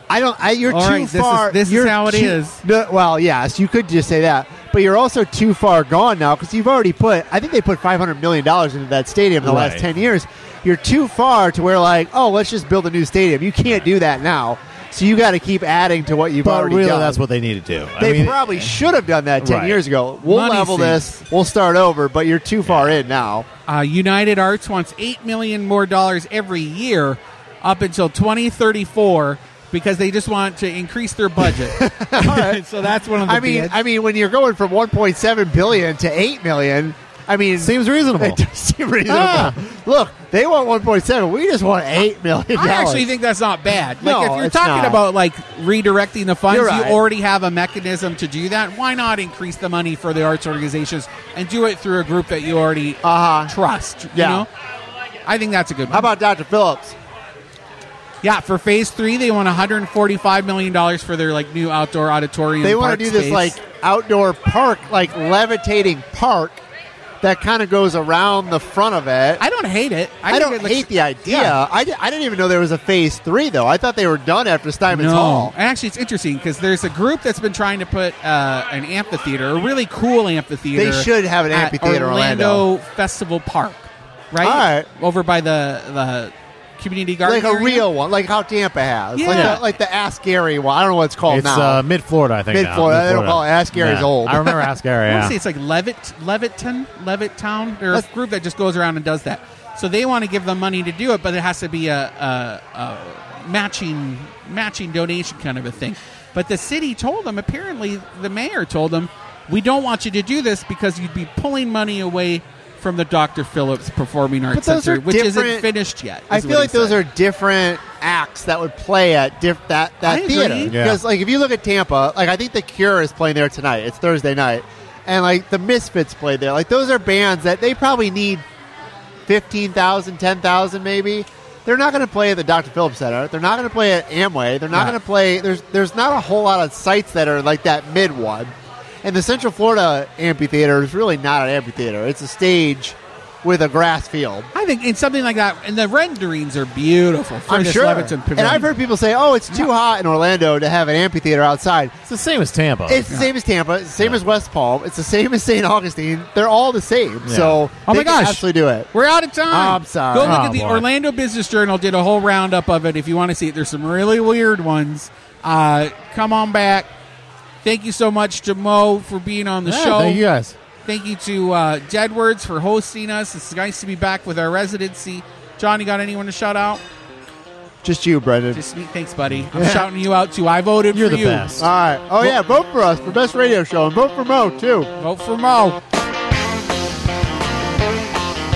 I don't. I, you're All too right, this is- far. this is you're how it too- is. No, well, yes, you could just say that, but you're also too far gone now because you've already put. I think they put 500 million dollars into that stadium in the Right. last 10 years. You're too far to where like, oh, let's just build a new stadium. You can't do that now. So you got to keep adding to what you've But already really, done. that's what they need to do. I they mean, probably should have done that 10 Right. years ago. We'll Money level sinks. this. We'll start over, but you're too far in now. Uh, United Arts wants eight million more dollars every year up until 2034 because they just want to increase their budget. so that's one of the I mean, bids. I mean, when you're going from 1.7 billion to 8 million, I mean, seems reasonable. it does seem reasonable. Ah. Look, they want 1.7. We just want 8 million. I actually think that's not bad. Like No, if you're it's talking not. about like redirecting the funds, You're right. you already have a mechanism to do that. Why not increase the money for the arts organizations and do it through a group that you already Uh huh. trust? You Yeah. know? I think that's a good one. How about Dr. Phillips? Yeah, for phase three, they want 145 million dollars for their like new outdoor auditorium. They want park to do this space. like outdoor park, like levitating park that kind of goes around the front of it. I don't hate it. I, think don't it looks- hate the idea. Yeah. I, di- I didn't even know there was a phase three though. I thought they were done after Stuyvesant No, Hall. and actually, it's interesting because there's a group that's been trying to put uh, an amphitheater, a really cool amphitheater. They should have an at amphitheater, Orlando, Festival Park, right? All right. over by the the community garden, Like a area. real one, like how Tampa has, like Yeah. the, like the Ask Gary one. I don't know what it's called It's now. uh, mid Florida, I think. now. Mid-Florida. They don't Mid-Florida. call it Ask Gary's Yeah. old. I remember Ask Gary. I want Yeah. to say it's like Levitt, Levitton, Levittown. They're a Let's- group that just goes around and does that. So they want to give them money to do it, but it has to be a, a, a matching matching donation kind of a thing. But the city told them, apparently, the mayor told them, we don't want you to do this because you'd be pulling money away from the Dr. Phillips Performing Arts those Center, are which isn't different- finished yet. I is feel what he like those said. are different acts that would play at diff- that I that agree. theater. Yeah. Because like if you look at Tampa, like I think the Cure is playing there tonight. It's Thursday night, and like the Misfits played there. Like those are bands that they probably need 15,000, 10,000 maybe. They're not going to play at the Dr. Phillips Center. They're not going to play at Amway. They're not Yeah. going to play. There's there's not a whole lot of sites that are like that mid one. And the Central Florida amphitheater is really not an amphitheater. It's a stage with a grass field. I think in something like that, and the renderings are beautiful. for I'm this sure. Levittton and I've Pavilion. heard people say, "Oh, it's too hot in Orlando to have an amphitheater outside." it's the same as Oh, Tampa. It's the same as Tampa. It's the same as West Palm. It's the same as St. Augustine. They're all the same. Yeah. So, Oh they my can gosh. absolutely do it. We're out of time. I'm sorry. Go look Oh, at the boy. Orlando Business Journal. Did a whole roundup of it. If you want to see it, there's some really weird ones. Uh, come on back. Thank you so much to Mo for being on the Yeah, show. Thank you guys. Thank you to uh, Jedwards for hosting us. It's nice to be back with our residency. John, you got anyone to shout out? Just you, Brendan. Just me. Thanks, buddy. I'm shouting you out too. I voted You're for the you. best. all right. Oh yeah, vote for us for best radio show and vote for Mo too. Vote for Mo.